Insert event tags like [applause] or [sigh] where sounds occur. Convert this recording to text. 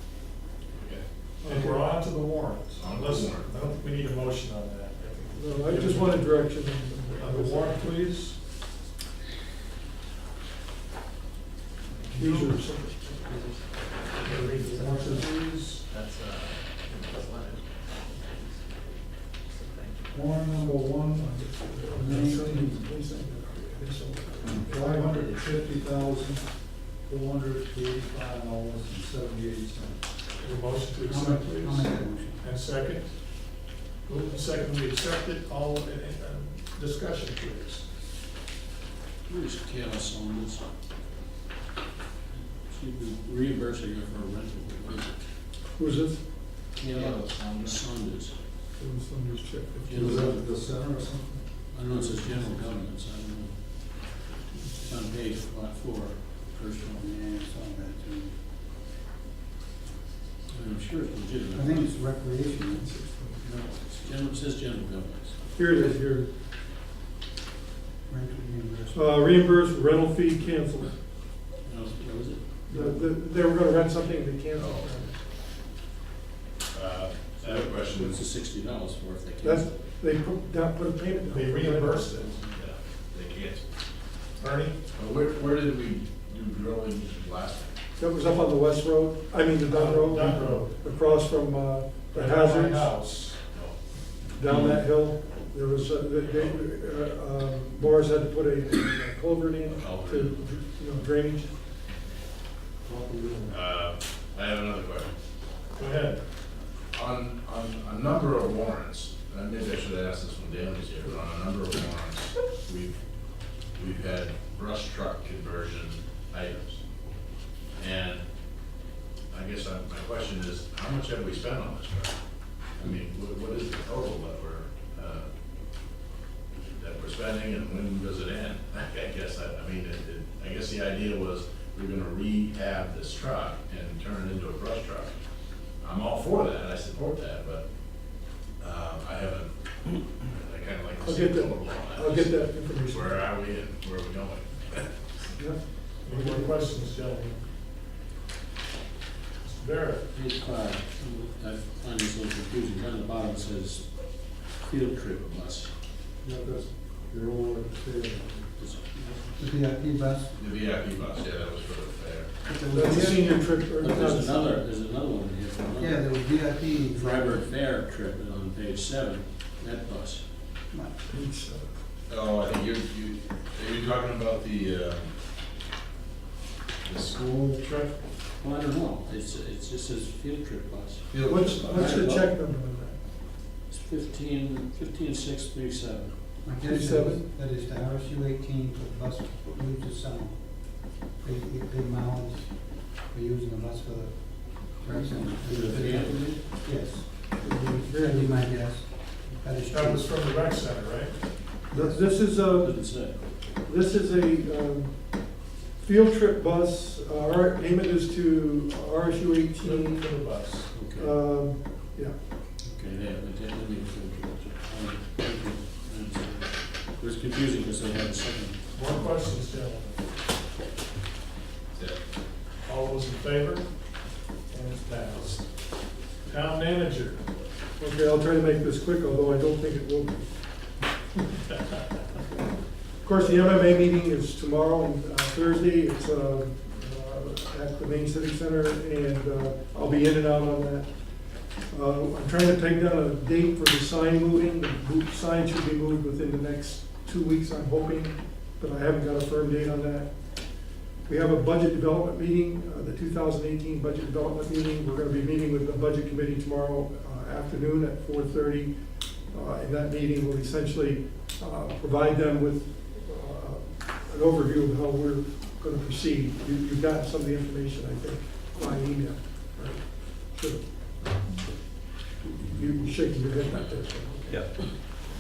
the warrants. Unless, I don't think we need a motion on that. think- No, I just wanted direction. On the warrant, please. These are- Read the warrant, please. That's, uh, that's one. So thank you. Warrant number one, five hundred and fifty thousand, four hundred and eighty-five dollars and seventy-eight cents. A motion to accept, please. And second. Move and second, we accept it, all, and, and, uh, discussion, please. Where's Taylor's on this? She's reimbursing her for a rental. Who's it? Taylor Saunders. Was that at the center or something? I don't know, it says general governments, I don't know. It's on page lot four, first one. Yeah, it's on that too. I'm sure it's legitimate. I think it's recreation. No, it's general, it says general governments. Here it is, here. Rental reimbursement. Uh, reimburse rental fee canceled. No, what was it? The- the- They were gonna rent something, they canceled. Oh, Uh, I have a question. What's the sixty dollars for if they can't? That's, they put, down put a payment down. They reimbursed it. Yeah, They can't. Ernie? Uh, Where, where did we do drilling last? That was up on the west road, I mean, the Dunn Road. Dunn Road. Across from, uh, the Right on my hazards, House. No. down that hill. There was, uh, they, they, uh, uh, Morris had to put a culvert in Oh. to, you know, drainage. Uh, I have another question. Go ahead. On, on a number of warrants, and maybe I should have asked this when Dan was here, but on a number of warrants, we've, we've had brush truck conversion items. And I guess I- my question is, how much have we spent on this truck? I mean, what, what is the total that we're, uh, that we're spending and when does it end? [laughs] I guess, I, I mean, it, it, I guess the idea was we're gonna rehab this truck and turn it into a brush truck. I'm all for that, I support that, but, um, I haven't, I kinda like to I'll see a get total on that, that. I'll get that information. Where are we and where are we going? Yeah. Any more questions, gentlemen? Mr. Barrett? Page five, I find this a little confusing, down at the bottom it says field trip bus. Not this, your old, Does it- The VIP bus, The VIP bus, yeah, that was for the fair. That's a senior trip, or But not, there's another, there's another one here. for another- yeah, there was VIP. Freiburg Fair trip on page seven, that bus. it's, uh, Oh, I think you're, you, are you talking about the, uh, the school trip? Well, I don't know, it's, it's just says field trip bus. Field What's, trip bus. what's the check number on that? It's fifteen, fifteen six three seven. I guess it is- 37. that is the RSU eighteen for the bus route to Summit. They, they pay mileage for using the bus for the. race and- Is it a van? Yes, that'd be my guess. That is That was true. from the rec center, right? This this is a, Doesn't say. this is a um, field trip bus, Uh, our payment is to RSU For the- eighteen. for the bus. Okay, Um, Yeah, okay, they have, they have a field trip. bus. I don't know. It was confusing because they had a second. More questions, gentlemen? That's it. All those in favor? And it's passed. Town manager, okay, I'll try to make this quick, although I don't think it will be. Of course, the MMA meeting is tomorrow and uh, Thursday, it's um, uh, at the Main Civic Center, and uh, I'll be in and out on that. Uh, I'm trying to peg down a date for the sign moving, the mo- sign should be moved within the next two weeks, I'm hoping, but I haven't got a firm date on that. We have a budget development meeting, uh, the two thousand eighteen budget development meeting, we're gonna be meeting with the budget committee tomorrow uh, afternoon at four thirty. Uh, In that meeting, we'll essentially uh, provide them with uh, an overview of how we're gonna proceed. You- You've got some of the information, I think, by email. right? Sure. You you shaking your head like this. Yep.